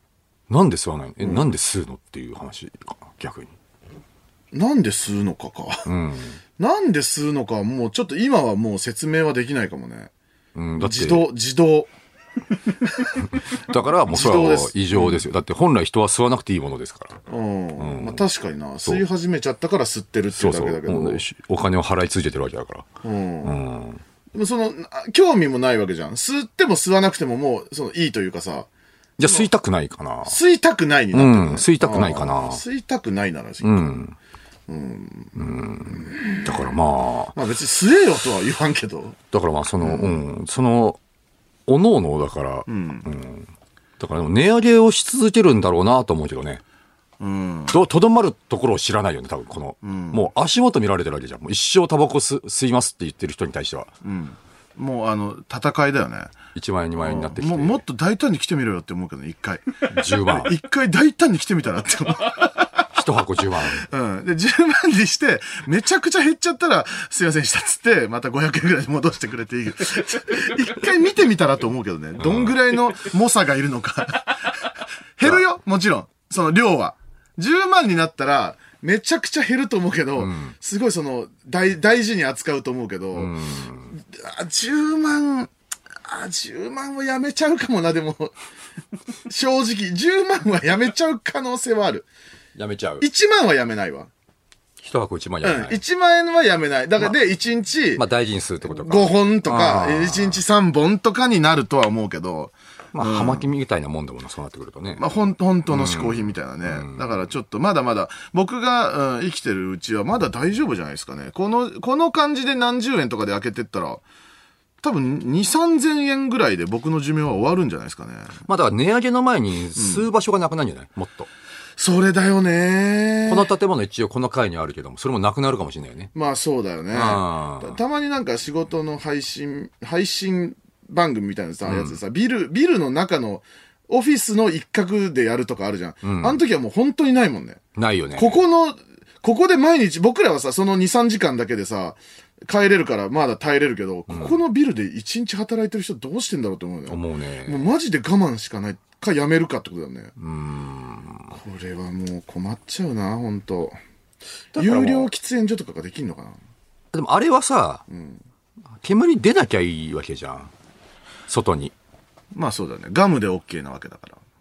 なんで吸わないのえ、なんで吸うのっていう話かな逆に。のなんで吸うのかか。 うん。なんで吸うのかはもうちょっと今はもう説明はできないかもね。うん、だっ自て、動、自動。だからもうそれ自動はです異常ですよ。だって本来人は吸わなくていいものですから。うん。まあ確かにな。吸い始めちゃったから吸ってるってそいううだそけだうけど。うん。お金を払い続けてるわけだから。うんうん。でもその、あ興味もないわけじゃん。吸っても吸わなくてももう、その、いいというかさ、じゃあ吸いたくないかな。吸いたくないになってる、ねうん吸いたくないかなあー吸いたくないならし、うん。うん。だからまあ、まあ別に吸えよとは言わんけど。だからまあその、うん、その、おのおのだから、うん。だからでも値上げをし続けるんだろうなと思うけどね。うん。と、とどまるところを知らないよね、多分この。もう足元見られてるわけじゃん。もう一生タバコ吸吸いますって言ってる人に対しては、もうあの、戦いだよね。 1万円、2万円になってきて、もうもっと大胆に来てみろよって思うけど、一回。 10万。一回大胆に来てみたらって思う。一一箱10万。うん。で、10万にして、めちゃくちゃ減っちゃったら、すいませんでしたっつって、また500円ぐらいに戻してくれていい。 一回見てみたらと思うけどね。どんぐらいの猛者がいるのか。 減るよもちろん。その量は。10万になったら、めちゃくちゃ減ると思うけど、すごいその、大、大事に扱うと思うけど、あ10万、あ10万はやめちゃうかもな、 でも。正直、10万はやめちゃう可能性はある。やめちゃう。 1万はやめないわ。一箱1万やうめん。ない。 1万円はやめない。だからで、1日まあ大事にするってことか。 5本とか、あー1日3本とかになるとは思うけど、まあ、葉巻みたいなもんだもんな、そうなってくるとね。まあ、ほん、本当の嗜好品みたいなね。だからちょっと、まだまだ、僕が、うん生きてるうちはまだ大丈夫じゃないですかね。この、この感じで何十円とかで開けてったら、多分2、3000円ぐらいで僕の寿命は終わるんじゃないですかね。まあ、だから値上げの前に吸う場所がなくなるんじゃない、もっと。それだよねこの建物一応この階にあるけども、それもなくなるかもしれないよね。まあそうだよね。あたーたまになんか仕事の配信、配信番組みたいなさ、やつでさ、ビル、ビルの中のオフィスの一角でやるとかあるじゃん。あの時はもう本当にないもんね。ないよね。ここの、ここで毎日、僕らはさ、その2、3時間だけでさ、帰れるからまだ耐えれるけど、ここのビルで1日働いてる人どうしてんだろうと思うよ。も思うね。うマジで我慢しかないか、やめるかってことだよね。これはもう困っちゃうな、本当からも有う料喫煙所とかができんのかなでもあれはさ、煙出なきゃいいわけじゃん。外に。まあそうだね。ガムで OK なわけだから。